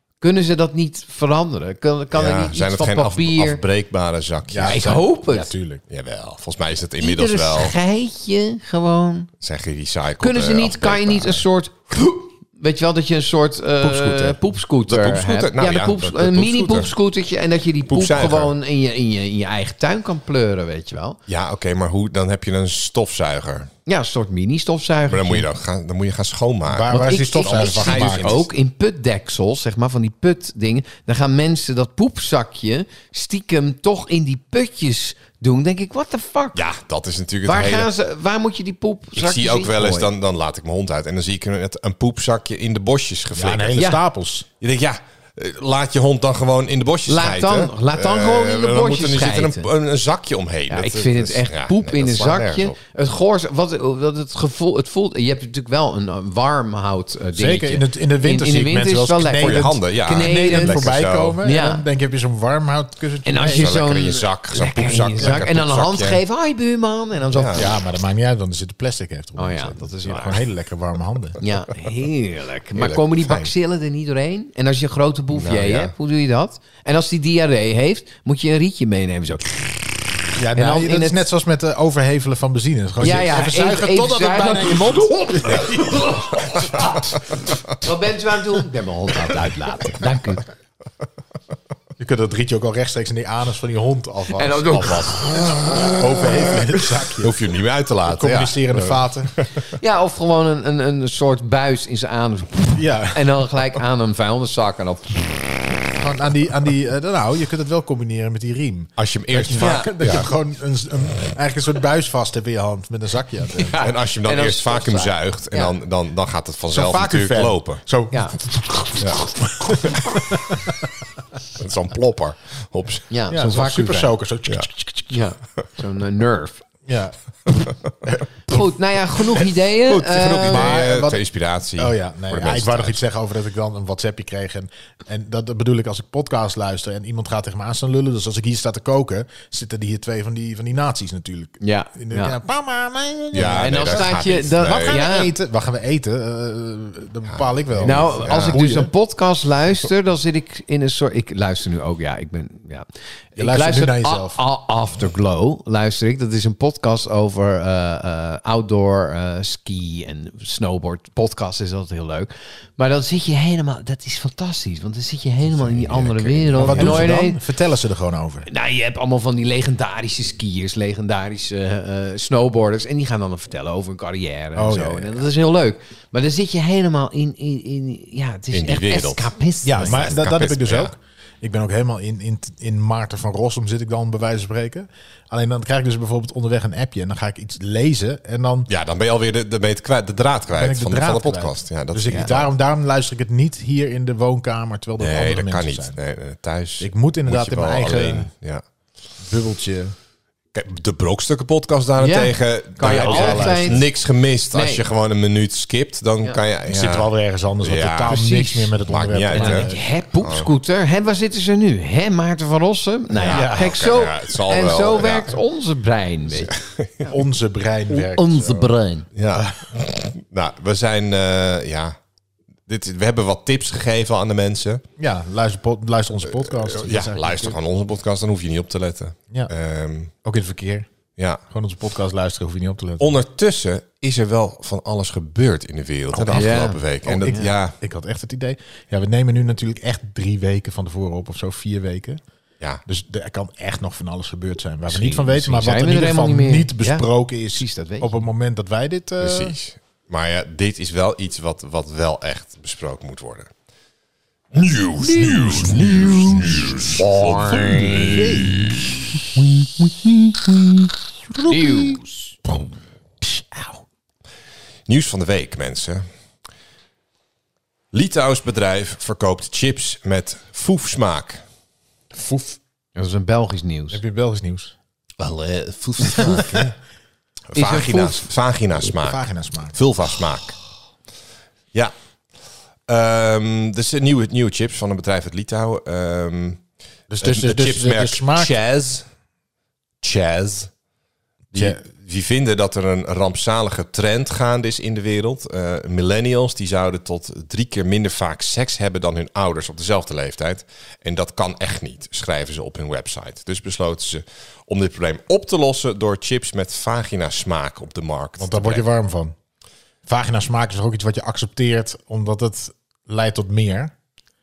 Kunnen ze dat niet veranderen? Kan, kan er Ja, niet zijn het iets van geen af- papier... afbreekbare zakjes? Ja, ik hoop Ja, het. tuurlijk. Jawel, volgens mij is dat inmiddels Iedere wel. scheitje gewoon... Zeg je recycled. Kunnen ze eh, niet, kan je niet een soort... Weet je wel, dat je een soort eh, Poepscooter. De poepscooter poepscooter, hebt. nou ja, de ja, poeps- de- de een poepscooter. mini poepscootertje. En dat je die poep Poepzuiger. gewoon in je, in, je, in je eigen tuin kan pleuren, weet je wel. Ja, oké, maar hoe? Dan heb je een stofzuiger. Ja, een soort mini stofzuiger. Maar dan moet je, dan gaan, dan moet je gaan schoonmaken. Waar, waar is die stofzuiger van ik zie gemaakt? dus ook in putdeksels, zeg maar, van die putdingen. Dan gaan mensen dat poepzakje stiekem toch in die putjes doen. Dan denk ik, what the fuck? Ja, dat is natuurlijk waar, het hele... gaan ze, waar moet je die poepzakjes ik zie ook in wel eens, gooien? dan, dan laat ik mijn hond uit. En dan zie ik een, een poepzakje in de bosjes Ja, een geflikkerd. hele Ja. stapels. Je denkt, ja, eh, laat je hond dan gewoon in de bosjes Laat schijten. dan- laat dan Eh, gewoon in de dan moet bosjes er- Er zit er schijten. een, een, een zakje omheen. Ja, Dat- eh, ik dat vind is- het echt ja, poep nee, in dat een slaat nergens zakje. op. Het goor, wat, wat het gevoel, het voelt. Je hebt natuurlijk wel een, eh, warm hout eh, dingetje. Zeker in, het, in de winter In- in zie de winter ik mensen is het wel wel lekker. Voor je het- handen, ja. kneden. Zo kneden Lekker voorbij zo. komen. Ja. En dan denk je, heb je zo'n warmhoutkussentje. En als mee. je lekker zo'n in je zak, zo'n lekker in je poepzak, zak. lekker En dan een hand poepzakje. geven. Hoi buurman. En dan zo. Ja. Ja, Ja, maar dat maakt niet uit, want er zit plastic heeft erop. Oh ja, Dus dat is je hebt waar. gewoon hele lekker warme handen. heerlijk. Maar Heerlijk, komen die fijn. bacillen er niet doorheen? En als je een grote bouffier Nou, ja. hebt, hoe doe je dat? En als die diarree heeft, moet je een rietje meenemen. Zo. Ja, dan nou, in dat is het- net zoals met eh, overhevelen van benzine. Gewoon Ja, ja, even zuigen even- totdat even het bijna in je mond... Wat bent u aan het doen? Ik ben mijn hond aan het uitlaten. Dank u. Je kunt dat rietje ook al rechtstreeks in die anus van die hond afwassen. En dan doen- Overhevelen in het zakje. Dan hoef je hem niet meer uit te laten. Ja. Communicerende vaten. Ja, of gewoon een, een, een soort buis in zijn adem. Ja, En dan gelijk aan een vuilniszak. En dan... gewoon aan die... Aan die eh, nou, je kunt het wel combineren met die riem. Als je hem eerst Ja, vaak... dat ja. je gewoon een, een- eigenlijk een soort buis vast hebt in je hand met een zakje. aan het eind. En als je hem dan En dan eerst vacuüm stofzuigen. zuigt... en Ja. dan, dan, dan gaat het Zo'n vanzelf natuurlijk vacuümfan. lopen. Zo. Ja, Dat is Zo'n plopper. Hops. ja, Ja, zo'n zo'n vacuüm. super soaker. Zo. Ja, zo'n eh, nerve. Ja. Goed, nou ja, genoeg ideeën. Goed, Eh, Genoeg ideeën, wat- ter inspiratie. Oh ja, Voor nee, de ja, ik mensen wou nog thuis. iets zeggen over dat ik dan een WhatsAppje kreeg. En, en dat bedoel ik als ik podcast luister en iemand gaat tegen me aan staan lullen. Dus als ik hier sta te koken, zitten die hier twee van die, van die nazi's natuurlijk. Ja, In de- ja. ja, mama, nee, Ja, en nee, dan dat staat gaat je- niet. dat- Nee. wat Gaan we Ja. eten? Wat gaan we eten? Eh, dat bepaal ik wel. Nou, Ja. als ik Boeien. dus een podcast luister, dan zit ik in een soort. Ik luister nu ook, ja, ik ben. Ja. ik luistert nu naar jezelf. A- A- Afterglow luister ik. Dat is een podcast over eh, eh, outdoor eh, ski en snowboard. Podcast is altijd heel leuk. Maar dan zit je helemaal. Dat is fantastisch, want dan zit je helemaal in die andere wereld. Wat En doen ze hoor je dan? ineens- Vertellen ze er gewoon over. Nou, je hebt allemaal van die legendarische skiers, legendarische eh, eh, snowboarders. En die gaan dan vertellen over hun carrière en Oh, zo. ja, ja, En dat is heel leuk. Maar dan zit je helemaal in... in, in ja, het is In die echt wereld. escapisme. Ja, maar dat, dat heb ik dus Ja. ook. Ik ben ook helemaal in, in, in Maarten van Rossum zit ik dan bij wijze van spreken. Alleen dan krijg ik dus bijvoorbeeld onderweg een appje en dan ga ik iets lezen en dan Ja, dan ben je alweer de, de, ben je het kwijt, de draad ben kwijt ik de van, de, draad van de kwijt. podcast. Ja, dat dus is ik, niet waar. daarom, daarom luister ik het niet hier in de woonkamer, terwijl dat Nee, andere dat kan mensen niet. zijn. Nee, eh, thuis Ik moet moet inderdaad je in mijn wel eigen alleen, Ja. bubbeltje. Kijk, de Brokstukken podcast daarentegen, Kan daar je heb je altijd- altijd niks gemist. Nee. Als je gewoon een minuut skipt, dan Ja. kan je... Ja, Ik zit wel weer ergens anders, wat Ja, totaal precies. niks meer met het Maakt onderwerp. niet En uit, dan te hè? denk je, hè, poepscooter, hè, waar zitten ze nu? Hè, Maarten van Rossum? Nou ja, Ja, kijk, oké, zo, ja, het zal en wel, zo ja. werkt onze brein, weet je. maken. Onze brein werkt. Onze brein. Ja. nou, we zijn... eh, ja. Dit, we hebben wat tips gegeven aan de mensen. Ja, luister, po- luister onze podcast. Dat is Eh, Ja, eigenlijk- luister gewoon onze podcast, dan hoef je niet op te letten. Ja. Ehm, Ook in het verkeer. ja. Gewoon onze podcast luisteren, hoef je niet op te letten. Ondertussen is er wel van alles gebeurd in de wereld hè, de ja. afgelopen week. En dat, ik, ja, ik had echt het idee. Ja, we nemen nu natuurlijk echt drie weken van tevoren op, of zo vier weken. ja, Dus er kan echt nog van alles gebeurd zijn waar we Misschien- niet van weten, maar wat misschien in zijn ieder we er geval helemaal niet, niet meer. besproken is Precies, dat weet op het moment dat wij dit... eh, precies. Maar ja, dit is wel iets wat, wat wel echt besproken moet worden. Nieuws, nieuws, nieuws, nieuws. Nieuws. Nieuws van de week, mensen. Litouws bedrijf verkoopt chips met foefsmaak. Foef. Dat is een Belgisch nieuws. Heb je Belgisch nieuws? Wel, vagina, foef? vagina smaak. Vagina smaak. Vulva smaak. Ja. Ehm dus de nieuwe, nieuwe chips van een bedrijf uit Litouwen. Ehm Dus, dus, dus, dus, de dus de, chipsmerk de smaak... Chaz. Chaz. Die, Chaz. die vinden dat er een rampzalige trend gaande is in de wereld. Eh, millennials die zouden tot drie keer minder vaak seks hebben dan hun ouders op dezelfde leeftijd. En dat kan echt niet, schrijven ze op hun website. Dus besloten ze om dit probleem op te lossen door chips met vagina smaak op de markt. Want te daar word je brengen. warm van. Vagina smaak is toch ook iets wat je accepteert, omdat het leidt tot meer.